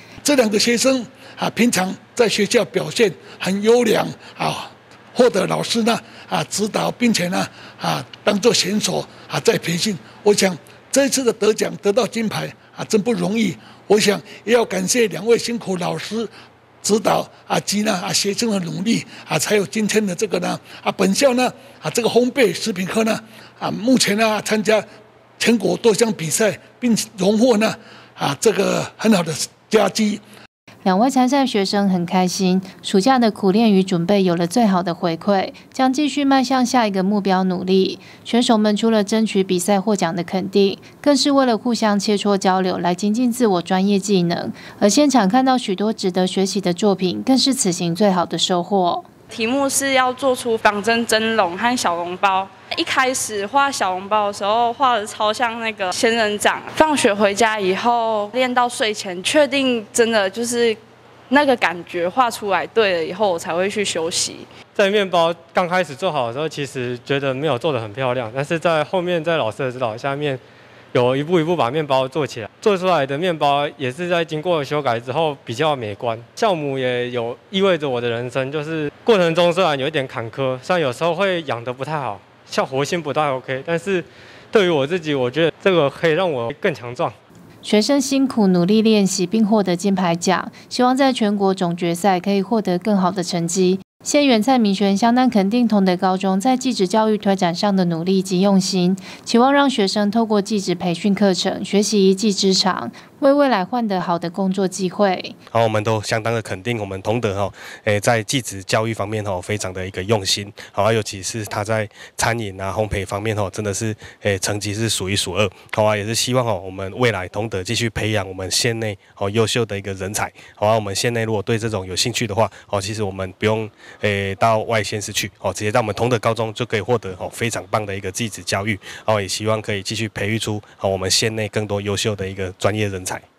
这两个学生啊，平常在学校表现很优良啊，获得老师呢啊指导，并且呢啊当做选手啊在培训。我想这次的得奖得到金牌。啊，真不容易！我想也要感谢两位辛苦老师指导啊，及呢啊学生的努力啊，才有今天的这个呢啊本校呢啊这个烘焙食品科呢啊目前呢参加全国多项比赛，并荣获呢啊这个很好的佳绩。两位参赛学生很开心，暑假的苦练与准备有了最好的回馈，将继续迈向下一个目标努力。选手们除了争取比赛获奖的肯定，更是为了互相切磋交流，来精进自我专业技能。而现场看到许多值得学习的作品，更是此行最好的收获。题目是要做出仿真蒸笼和小笼包。一开始画小笼包的时候，画的超像那个仙人掌。放学回家以后，练到睡前，确定真的就是那个感觉画出来对了以后，我才会去休息。在面包刚开始做好的时候，其实觉得没有做的很漂亮，但是在后面在老师的指导下面。有一步一步把面包做起来，做出来的面包也是在经过修改之后比较美观。酵母也有意味着我的人生，就是过程中虽然有一点坎坷，虽然有时候会养得不太好，像活性不太 OK，但是对于我自己，我觉得这个可以让我更强壮。学生辛苦努力练习并获得金牌奖，希望在全国总决赛可以获得更好的成绩。县员蔡明轩相当肯定同德高中在技职教育推展上的努力及用心，期望让学生透过技职培训课程学习一技之长。为未来换得好的工作机会，好，我们都相当的肯定，我们同德哈，诶，在继职教育方面哈，非常的一个用心，好啊，尤其是他在餐饮啊、烘焙方面哈，真的是诶成绩是数一数二，好啊，也是希望哦，我们未来同德继续培养我们县内好优秀的一个人才，好啊，我们县内如果对这种有兴趣的话，哦，其实我们不用诶到外县市去，哦，直接到我们同德高中就可以获得哦非常棒的一个继职教育，哦，也希望可以继续培育出好我们县内更多优秀的一个专业人。